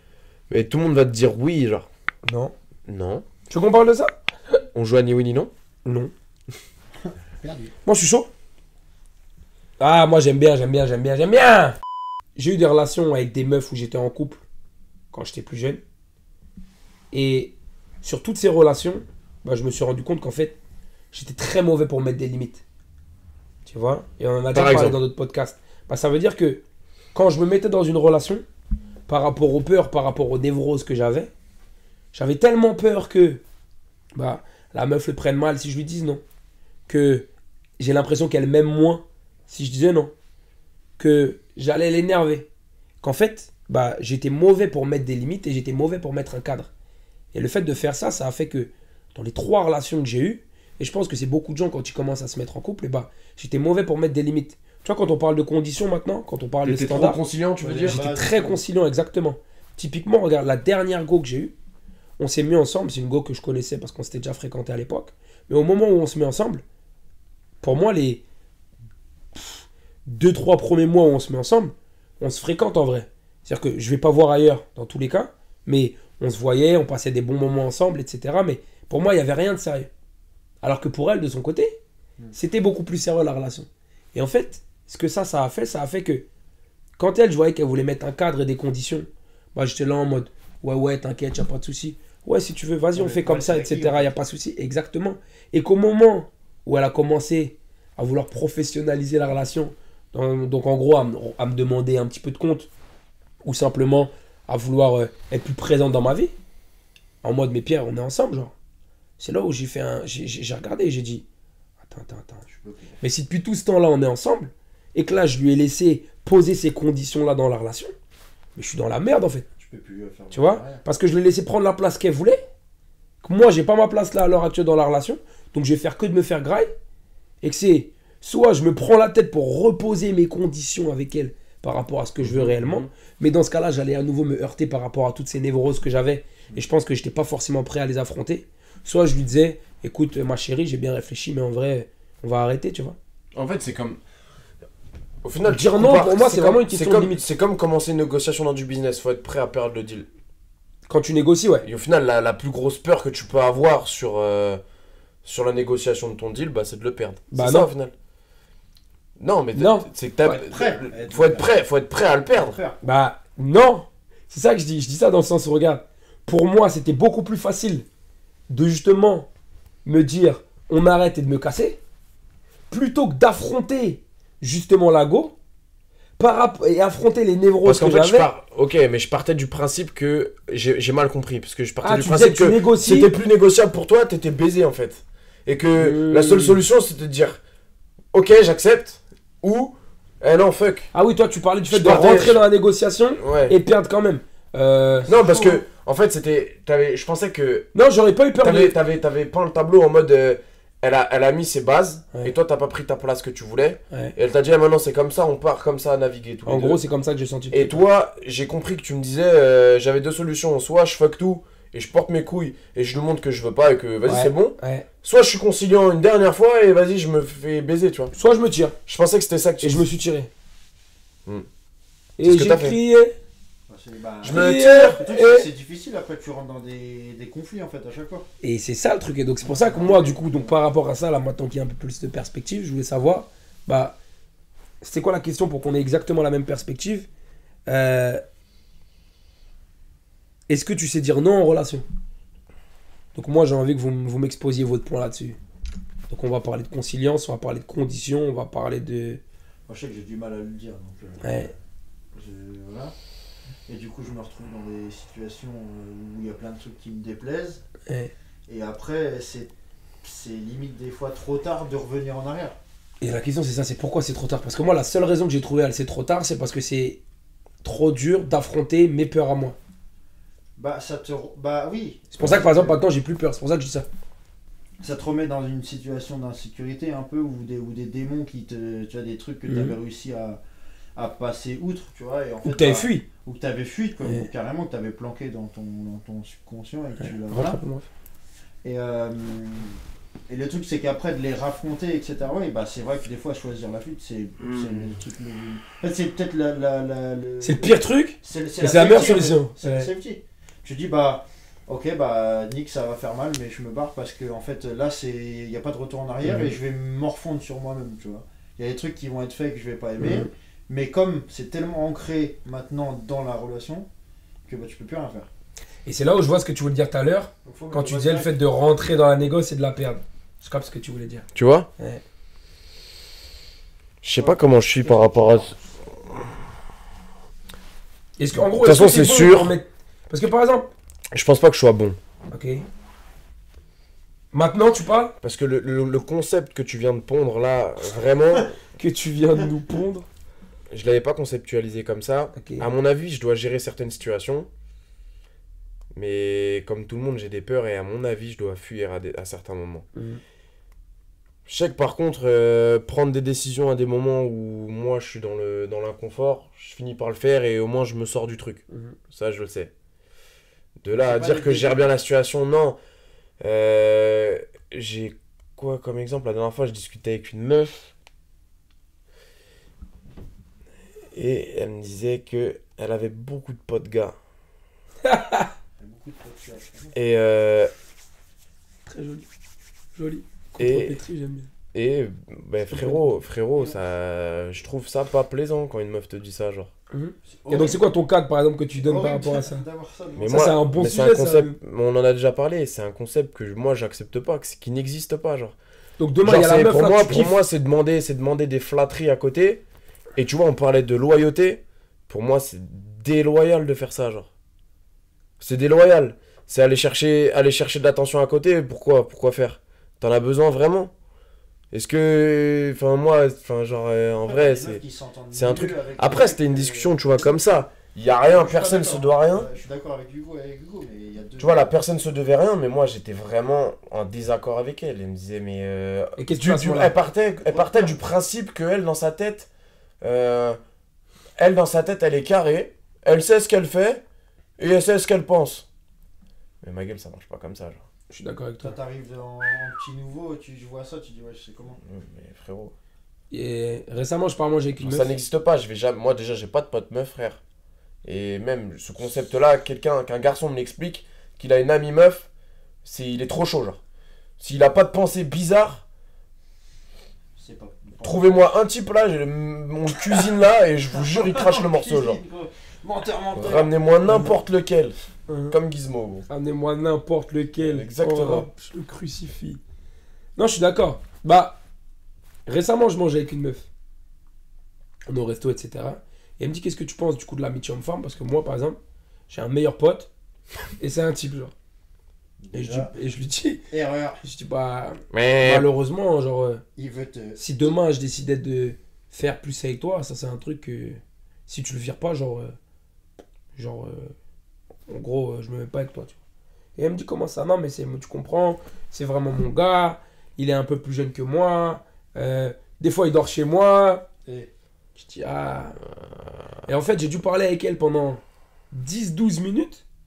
Mais tout le monde va te dire oui, genre. Non. Non. Tu veux qu'on parle de ça On joue à ni oui ni non Non. Moi, je suis chaud. Ah, moi, j'aime bien, j'aime bien, j'aime bien, j'aime bien. J'ai eu des relations avec des meufs où j'étais en couple quand j'étais plus jeune. Et sur toutes ces relations, bah, je me suis rendu compte qu'en fait, j'étais très mauvais pour mettre des limites. Tu vois Et on en a déjà parlé exemple. dans d'autres podcasts. Bah, ça veut dire que quand je me mettais dans une relation, par rapport aux peurs, par rapport aux névroses que j'avais, j'avais tellement peur que bah, la meuf le prenne mal si je lui dis non. Que j'ai l'impression qu'elle m'aime moins si je disais non. Que j'allais l'énerver. Qu'en fait, bah, j'étais mauvais pour mettre des limites et j'étais mauvais pour mettre un cadre. Et le fait de faire ça, ça a fait que dans les trois relations que j'ai eues, et je pense que c'est beaucoup de gens quand ils commencent à se mettre en couple, et bah, j'étais mauvais pour mettre des limites. Tu vois, quand on parle de conditions maintenant, quand on parle de T'étais trop standards, conciliant, tu veux dire Bah, J'étais très conciliant, exactement. Typiquement, regarde, la dernière go que j'ai eue, on s'est mis ensemble. C'est une go que je connaissais parce qu'on s'était déjà fréquenté à l'époque. Mais au moment où on se met ensemble, pour moi, les 2-3 premiers mois où on se met ensemble, on se fréquente en vrai. C'est-à-dire que je vais pas voir ailleurs dans tous les cas, mais on se voyait, on passait des bons moments ensemble, etc. Mais pour moi, il n'y avait rien de sérieux. Alors que pour elle, de son côté, Hmm. c'était beaucoup plus sérieux la relation. Et en fait, ce que ça, ça a fait, ça a fait que quand elle, je voyais qu'elle voulait mettre un cadre et des conditions, bah, j'étais là en mode Ouais, ouais, t'inquiète, y a pas de souci. Ouais, si tu veux, vas-y, on fait comme ça, etc. Y a pas de souci, exactement. Et qu'au moment où elle a commencé à vouloir professionnaliser la relation, dans- donc en gros, à, me- à me demander un petit peu de compte, ou simplement à vouloir euh, être plus présente dans ma vie, en mode Mais Pierre, on est ensemble, genre. C'est là où j'ai fait un. J'ai j'ai- j'ai regardé et j'ai dit Attends, attends, attends. Mais si depuis tout ce temps-là, on est ensemble, et que là, je lui ai laissé poser ces conditions-là dans la relation, mais je suis dans la merde en fait. Tu peux plus euh, faire. Tu vois Parce que je l'ai laissé prendre la place qu'elle voulait. Que moi, j'ai pas ma place là à l'heure actuelle dans la relation. Donc, je vais faire que de me faire graille. Et que c'est soit je me prends la tête pour reposer mes conditions avec elle par rapport à ce que Mhm. je veux réellement. Mais dans ce cas-là, j'allais à nouveau me heurter par rapport à toutes ces névroses que j'avais. Mhm. Et je pense que j'étais pas forcément prêt à les affronter. Soit je lui disais, écoute, ma chérie, j'ai bien réfléchi, mais en vrai, on va arrêter, tu vois. En fait, c'est comme. Au final, Dire tu non, compares- pour moi, c'est comme- vraiment une question c'est comme- de limite. C'est comme commencer une négociation dans du business, faut être prêt à perdre le deal. Quand tu négocies, ouais. Et au final, la, la plus grosse peur que tu peux avoir sur, euh, sur la négociation de ton deal, bah, c'est de le perdre. Bah c'est ça, non. au final. Non, mais t'es- Non. c'est que t'as. Faut être prêt. Faut être prêt, faut être prêt à le perdre. Bah non C'est ça que je dis. Je dis ça dans le sens où, regarde, pour moi, c'était beaucoup plus facile de justement me dire on arrête et de me casser, plutôt que d'affronter justement la go par rap- et affronter les névroses Parce qu'en que fait, je j'avais. pars. Ok, mais je partais du principe que. J'ai j'ai mal compris, parce que je partais Ah, du tu disais que principe tu que. négocies. C'était plus négociable pour toi, t'étais baisé en fait. Et que Euh. la seule solution, c'était de dire Ok, j'accepte, ou Eh non, fuck. Ah oui, toi, tu parlais du fait Je de partais- rentrer dans la négociation Ouais. et perdre quand même. Euh, Non, parce que, en fait, c'était. t'avais- Je pensais que. Non, j'aurais pas eu peur T'avais, de. t'avais, t'avais peint le tableau en mode. euh, elle, a, elle a mis ses bases, Ouais. et toi, t'as pas pris ta place que tu voulais. Ouais. Et elle t'a dit Ah, maintenant, c'est comme ça, on part comme ça à naviguer. tous En les deux. gros, c'est comme ça que j'ai senti. le Et truc. toi, j'ai compris que tu me disais, euh, j'avais deux solutions. Soit je fuck tout et je porte mes couilles et je lui montre que je veux pas et que vas-y, Ouais. c'est bon. Ouais. Soit je suis conciliant une dernière fois et vas-y, je me fais baiser, tu vois. Soit je me tire Je pensais que c'était ça que tu et je me suis tiré. Hmm. C'est Et ce que j'ai t'as fait. crié. Je me crié, tire bah, Le truc, et- c'est que c'est difficile après, tu rentres dans des, des conflits en fait à chaque fois. Et c'est ça le truc. Et donc c'est pour ça que moi, du coup, donc par rapport à ça, là maintenant qu'il y a un peu plus de perspective, je voulais savoir, bah, c'était quoi la question pour qu'on ait exactement la même perspective Euh, Est-ce que tu sais dire non en relation Donc moi, j'ai envie que vous, m- vous m'exposiez votre point là-dessus. Donc on va parler de conciliance, on va parler de conditions, on va parler de. Moi je sais que j'ai du mal à le dire donc. euh, Ouais. je- voilà. Et du coup je me retrouve dans des situations euh, où il y a plein de trucs qui me déplaisent. Ouais. Et après c'est c'est limite des fois trop tard de revenir en arrière. Et la question c'est ça, c'est pourquoi c'est trop tard Parce que moi, la seule raison que j'ai trouvé à le c'est trop tard, c'est parce que c'est trop dur d'affronter mes peurs à moi. Bah ça te re- bah oui. C'est pour ça que par exemple maintenant j'ai plus peur, c'est pour ça que je dis ça. ça te remet dans une situation d'insécurité un peu ou des, ou des démons qui te tu as des trucs que Mhm. tu avais réussi à, à passer outre, tu vois. Et en Ou fait, bah, que Bah, t'avais à- fui. Ou que t'avais fui, quoi, Ouais. ou carrément que t'avais planqué dans ton, dans ton subconscient et que tu l'as. Voilà. Voilà. Et, euh, et le truc, c'est qu'après de les raffronter, etc., ouais, bah, c'est vrai que des fois, choisir la fuite, c'est c'est le truc le- En fait, c'est peut-être la. la, la- le... C'est le pire truc, C'est c'est mais c'est la meilleure safety, en fait. solution. C'est la Ouais. safety. Tu dis, bah, ok, bah, Nick, ça va faire mal, mais je me barre parce que, en fait, là, il n'y a pas de retour en arrière Mhm. et je vais me morfondre sur moi-même, tu vois. Il y a des trucs qui vont être faits que je vais pas aimer, Mhm. mais comme c'est tellement ancré maintenant dans la relation, que bah, tu peux plus rien faire. Et c'est là où je vois ce que tu voulais dire tout à l'heure, Donc, faut que quand je tu me disais le respecte. fait de rentrer dans la négoce et de la perdre. Je capte ce que tu voulais dire. Tu vois Ouais. Je sais pas comment je suis par rapport à. Est-ce que, en gros, De toute est-ce que façon, c'est bon sûr. de remettre- Parce que par exemple, Je pense pas que je sois bon. ok. Maintenant, tu parles Parce que le, le- le concept que tu viens de pondre là, vraiment, que tu viens de nous pondre. Ah. je l'avais pas conceptualisé comme ça. Ok. À mon avis, je dois gérer certaines situations. Mais comme tout le monde, j'ai des peurs et à mon avis, je dois fuir à, des- à certains moments. Mhm. Je sais que par contre, euh, prendre des décisions à des moments où moi je suis dans le dans l'inconfort, je finis par le faire et au moins je me sors du truc. Mhm. Ça, je le sais. De là C'est à pas dire des que je gère décisions. bien la situation, non. Euh, j'ai quoi comme exemple La dernière fois, je discutais avec une meuf. Et elle me disait que elle avait beaucoup de potes gars. Il y a beaucoup de podcasts. Et, euh, Très joli. Joli. Et- Contre-pétri, j'aime bien. et ben, frérot, frérot, ça, je trouve ça pas plaisant quand une meuf te dit ça, genre. C'est Mhm. Et donc, horrible. c'est quoi ton cadre, par exemple, que tu donnes par Horrible rapport à ça d'avoir ça, Mais Ça, moi, c'est un bon mais c'est sujet, ça. concept, mais on en a déjà parlé, c'est un concept que moi j'accepte pas, que- qui n'existe pas, genre. Donc, demain, Genre, il y a la c'est- meuf pour là, moi, tu pour kiffes. moi, c'est demander, c'est demander des flatteries à côté. Et tu vois, on parlait de loyauté. Pour moi, c'est déloyal de faire ça, genre. C'est déloyal. C'est aller chercher, aller chercher de l'attention à côté. Pourquoi, pourquoi faire T'en as besoin vraiment Est-ce que, enfin moi, enfin genre euh, en vrai, c'est. c'est un truc- Après, c'était une discussion, tu vois, comme ça. Il y a rien, personne se doit rien. Je suis d'accord avec Hugo et avec Hugo, mais il y a deux. Tu vois, la personne se devait rien, mais moi, j'étais vraiment en désaccord avec elle. Elle me disait, mais euh, Et qu'est-ce que tu Du- fais à ce du- moment-là elle partait, elle partait du principe que elle dans sa tête, euh, elle dans sa tête, elle est carrée, elle sait ce qu'elle fait et elle sait ce qu'elle pense. Mais ma gueule, ça marche pas comme ça, genre. Je suis d'accord avec Toi, toi. t'arrives en, en petit nouveau, tu je vois ça, tu dis, ouais, je sais comment. Mm, Mais frérot, Et récemment, je parle manger avec une ça meuf. n'existe pas. Je vais jamais, moi déjà, j'ai pas de pote meuf, frère. Et même ce concept-là, quelqu'un, qu'un garçon me l'explique, qu'il a une amie meuf, c'est, il est trop chaud, genre. S'il a pas de pensée bizarre, C'est pas. trouvez-moi un type là, j'ai- mon cuisine là, et je vous jure, il crache le morceau, genre. euh, Menteur, menteur. Ramenez-moi n'importe lequel, Hein. comme Gizmo. gros. Amenez-moi n'importe lequel. Exactement. Oh, hop, je le crucifie. Non, je suis d'accord. Bah, récemment, je mangeais avec une meuf. On est au resto, etc. Et elle me dit Qu'est-ce que tu penses du coup de l'amitié homme-femme Parce que moi, par exemple, j'ai un meilleur pote et c'est un type, genre. Et je, dis, Déjà, et je lui dis Erreur. Je dis, bah, Mais malheureusement, genre, euh, Il veut te. si demain je décidais de faire plus avec toi, ça, c'est un truc que si tu le vires pas, genre. euh, genre. euh, en gros, euh, je me mets pas avec toi, tu vois. Et elle me dit comment ça Non, mais c'est, tu comprends, c'est vraiment mon gars, il est un peu plus jeune que moi, euh, des fois il dort chez moi. Et- Je dis ah. Et en fait, j'ai dû parler avec elle pendant 10-12 minutes